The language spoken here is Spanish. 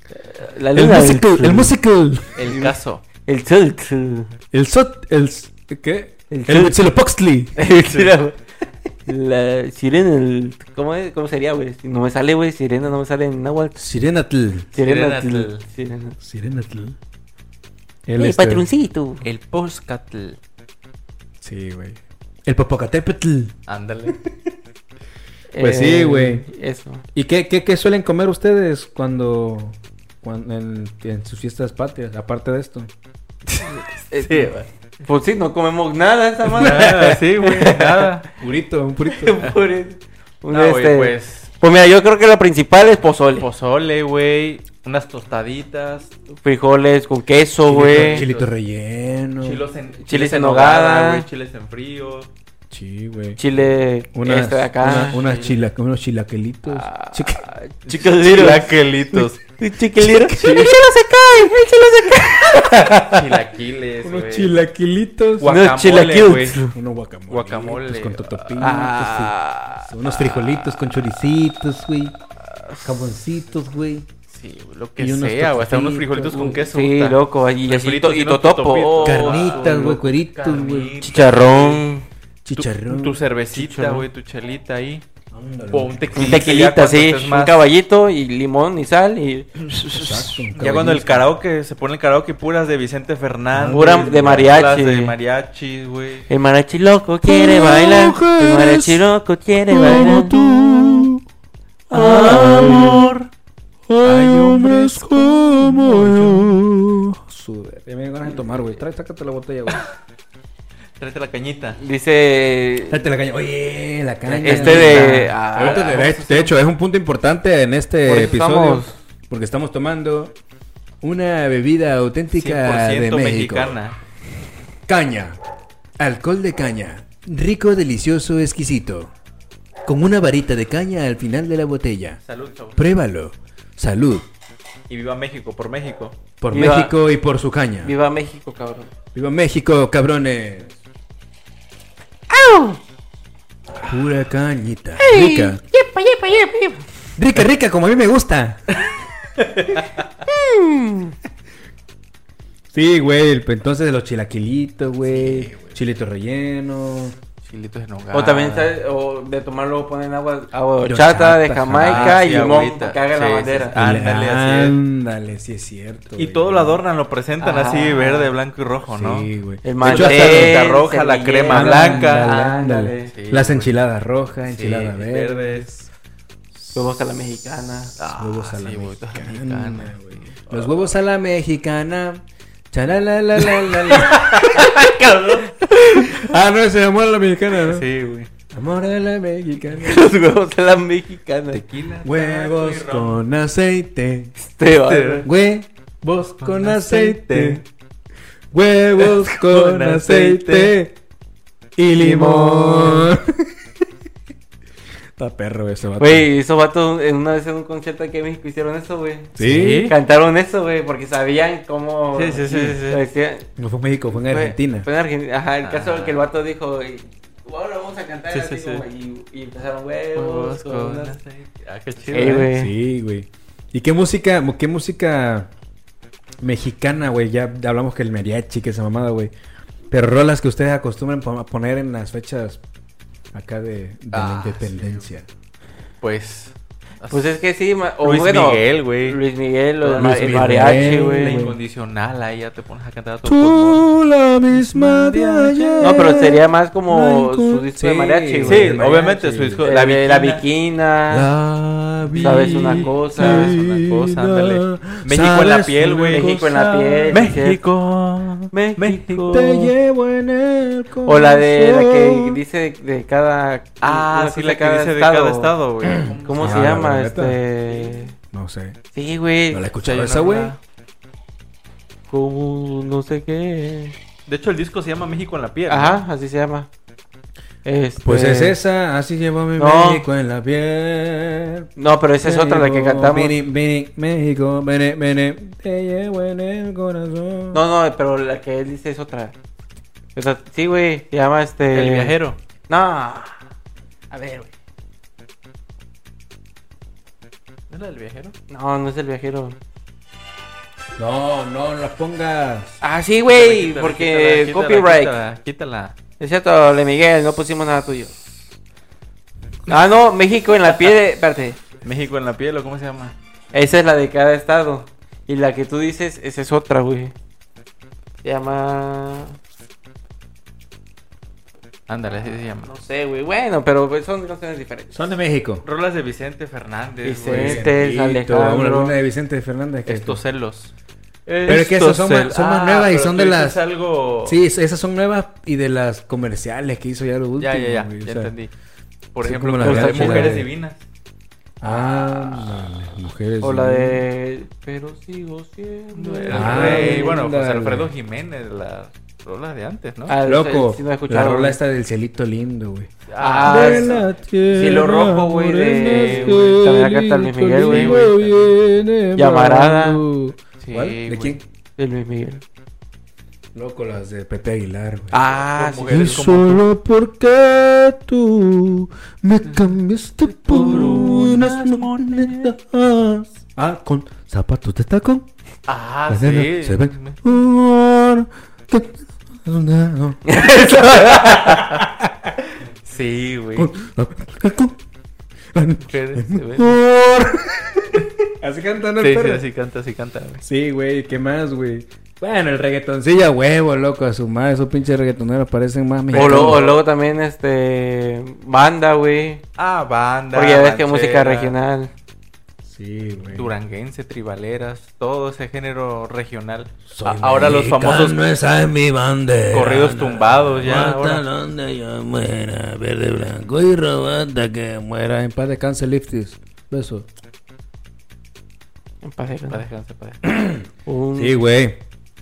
La El luna. músico. El músico. El caso. El tilt. El sot. El. ¿Qué? El El, sol. Huitzilopochtli. La sirena. el- ¿Cómo, es? ¿Cómo sería, güey? Si No me sale, güey. Sirena no me sale en náhuatl. Sirenatl. Sirena. Sirenatl. tl- sirena. Sirenatl. El este- patroncito. El postcatl. Sí, güey. El Popocatépetl. Ándale. Pues sí, güey. Eh, Eso. ¿Y qué, qué, qué suelen comer ustedes cuando, cuando en, en sus fiestas patrias, aparte de esto? Eh, Sí, güey. Pues sí, no comemos nada esa madre. Nada, sí, güey. Nada. Purito, un purito. Por eso. Un No, güey, este- pues. Pues mira, yo creo que lo principal es pozole. Pozole, güey. Unas tostaditas. Frijoles con queso, Chilito, güey. chilito relleno. Chilos en, Chiles en nogada. güey. Chiles en frío. Sí, güey. Chile Unas, este de acá. una- unas chila- unos chilaquelitos. Ah, Chica- Chiquiliro. Chilaquelitos. Chiquiliro. El chile se cae. El chile se cae. Chilaquiles, unos güey. chilaquilitos. Guacamole, Unos chilaquiles. güey. Unos guacamole. Guacamole. Con totopitos. Ah. sí. Unos frijolitos con choricitos, güey. Jaboncitos, güey. Sí, güey, lo que Y unos sea, güey. Hasta unos tostotitos, frijolitos con güey. queso. Sí, puta. loco. Y, así, Frijolitos to- y y unos totopo. totopitos. Oh, Carnitas, güey, loco. cueritos, güey. Carnitas. Chicharrón. Tu- Chicharrón. Tu, cervecita, Chicharrón. güey, tu chelita ahí. Ándale. O un tequilita. Un ya cuando tequilita, sí. estés Un más- caballito y limón y sal y... Exacto, un Ya cuando el caballito. karaoke, se pone el karaoke puras de Vicente Fernández. Pura de puras mariachi. de mariachi, güey. El mariachi loco quiere bailar. El mariachi loco quiere bailar. Amor. Hay hombres como yo. Sube. Ya me dio ganas de tomar, güey. Trae, sácate la botella, güey. Tráete la cañita. Dice. Tráete la caña. Oye, la caña. Este de- ah, Ahorita te- de, hecho, es un punto importante en este Por eso episodio. estamos- Porque estamos tomando una bebida auténtica de 100% México. mexicana. Caña. Alcohol de caña. Rico, delicioso, exquisito. Con una varita de caña al final de la botella. Salud, chavos. Pruébalo. Salud. Y viva México, por México. Por Viva- México y por su caña. Viva Viva, México, cabrón. México, cabrones. Pura cañita. Rica. Yepa, yepa, yepa, yepa. Rica, rica, como a mí me gusta. sí, güey. el- Entonces los chilaquilitos, güey. Chilitos rellenos. Chilitos en nogada. O también está, o de tomarlo ponen agua, agua de De horchata de horchata, Jamaica ah, y sí, limón agüita. para que haga la Sí, sí, bandera. sí. Ándale, así es. Ándale, sí es cierto. Y güey. todo lo adornan, lo presentan Ah. así verde, blanco y rojo, ¿no? Sí, güey. El De hecho, hasta la mantel, nota roja, la servilleta. crema Ándale, ándale. blanca. ándale. Sí, Las güey. enchiladas rojas, Sí, enchiladas verdes. verdes. Huevos a la mexicana. Ah, huevos a la sí, huevitos a la mexicana. mexicana, güey. güey. Los huevos a la mexicana. Charalalalalala. ah, no, ese amor a la mexicana, ¿no? Sí, güey. Amor a la mexicana. Los huevos a la mexicana. Tequila. Huevos taco y ron. con aceite. Este va. Huevos con aceite. Huevos con Con aceite. aceite. Y limón. Está perro ese vato. Güey, esos vatos en una vez en un concierto aquí en México hicieron eso, güey. ¿Sí? Cantaron eso, güey, porque sabían cómo. Sí, sí, sí, sí, sí. lo decían. No fue en México, fue en Argentina. Fue en Argentina. Ajá, el caso Ah. que el vato dijo. y- Ahora vamos a cantar Sí, así sí, sí. como, y, y empezaron huevos Huevos con con una- aceite. Ah, qué chido. Sí, ¿eh? güey. Sí, güey. ¿Y qué música, qué música mexicana, güey? Ya hablamos que el mariachi, que esa mamada, güey. Pero rolas que ustedes acostumbran po- a poner en las fechas acá de, de Ah, la independencia. Pues. Pues es que sí, ma- o Luis bueno, Miguel, güey. Luis Miguel, o el, Luis el Miguel, mariachi, La güey. güey. incondicional, ahí ya te pones a cantar a tu pulmón. Tú la misma de ayer. No, pero sería más como Blanco. su disco de Sí, mariachi, Sí, güey. El obviamente mariachi. su disco. Eh, La de La Viquina. Viquina. La Sabes una cosa, sabes una vida, cosa, ándale. México en la sabes piel, una güey. México en la cosa. piel. México. México. Te llevo en el corazón. O la de la que dice de cada. Ah, una sí, cosa la que dice de cada estado, güey. ¿Cómo Ah, se la llama? verdad. Este. No sé. Sí, güey. No la he Escucha, escuchado yo no esa, güey. la- Como no sé qué. De hecho, el disco se llama México en la piel. ¿no? Ajá, así se llama. Este... Pues es esa, así llevo mi No. México en la piel. No, pero esa es otra la que México, cantamos. vení, vení, México, vene, vene, te llevo en el corazón. No, no, pero la que él dice es otra. O sea, sí, güey, se llama este. El viajero. No. A ver, güey. ¿No era el viajero? No, no es el viajero. no, no las pongas. Ah, sí, güey, Quítala, porque quítala, copyright. Quítala, quítala. Es cierto, Le Miguel, no pusimos nada tuyo. Ah, no, México en la piel. de- Espérate. México en la piel, ¿o cómo se llama? Esa es la de cada estado. Y la que tú dices, esa es otra, güey. Se llama. Ándale, así se llama. No sé, güey. Bueno, pero pues, son canciones diferentes. Son de México. Rolas de Vicente Fernández, Vicente. güey. Este es Vicentito, Alejandro. Pues, Una, una de Vicente Fernández. que- Estos celos. Ah, Pero es que esas son más- son más nuevas y pero son tú de dices las- algo... Sí, es- esas son nuevas y de las comerciales que hizo ya lo último. Ya, ya, ya, güey, o ya sea. entendí. Por sí, ejemplo, como la las de gacha, Mujeres la de- Divinas. Ah, ándale, mujeres. O la ¿no? de. Pero sigo siendo. el El Ah, rey, Eh, bueno, José ándale. Alfredo Jiménez, las rolas de antes, ¿no? Ah, Loco, sí, sí, no he la escuchado, rola güey. esta del cielito lindo, güey. Ah, Ah, sí. esa. Cielo Rojo, güey, de- también acá está Luis Miguel, güey, güey. Llamarada. Sí, ¿Cuál? güey. ¿De quién? De Luis Miguel. Loco, las de Pepe Aguilar, güey. Ah, sí. mujeres como porque tú me cambiaste por unas monedas. Ah, con zapatos de tacón. Ah, las sí. nenas Se ven. mejor que- No. Sí, güey. Con tacón. Mujeres se ven. Mejor. Así cantan el Sí, sí, perro. así canta, así canta, güey. Sí, güey, ¿qué más, güey? Bueno, el reggaetoncillo a huevo, loco, a su madre, esos pinches reggaetoneros parecen más O, mexicanos. lo- o luego también, este. Banda, güey. Ah, banda. Porque ya ves que música ranchera, regional. Sí, güey. Duranguense, tribaleras, todo ese género regional. Soy A- ahora los mexicano, famosos esa es mi bandera. corridos tumbados ya. Hasta ahora. donde yo muera, verde, blanco y robata que muera. En paz descanse, Lifties. Beso. En paz, Para déjame. descansar, para descansar. Un- Sí, güey.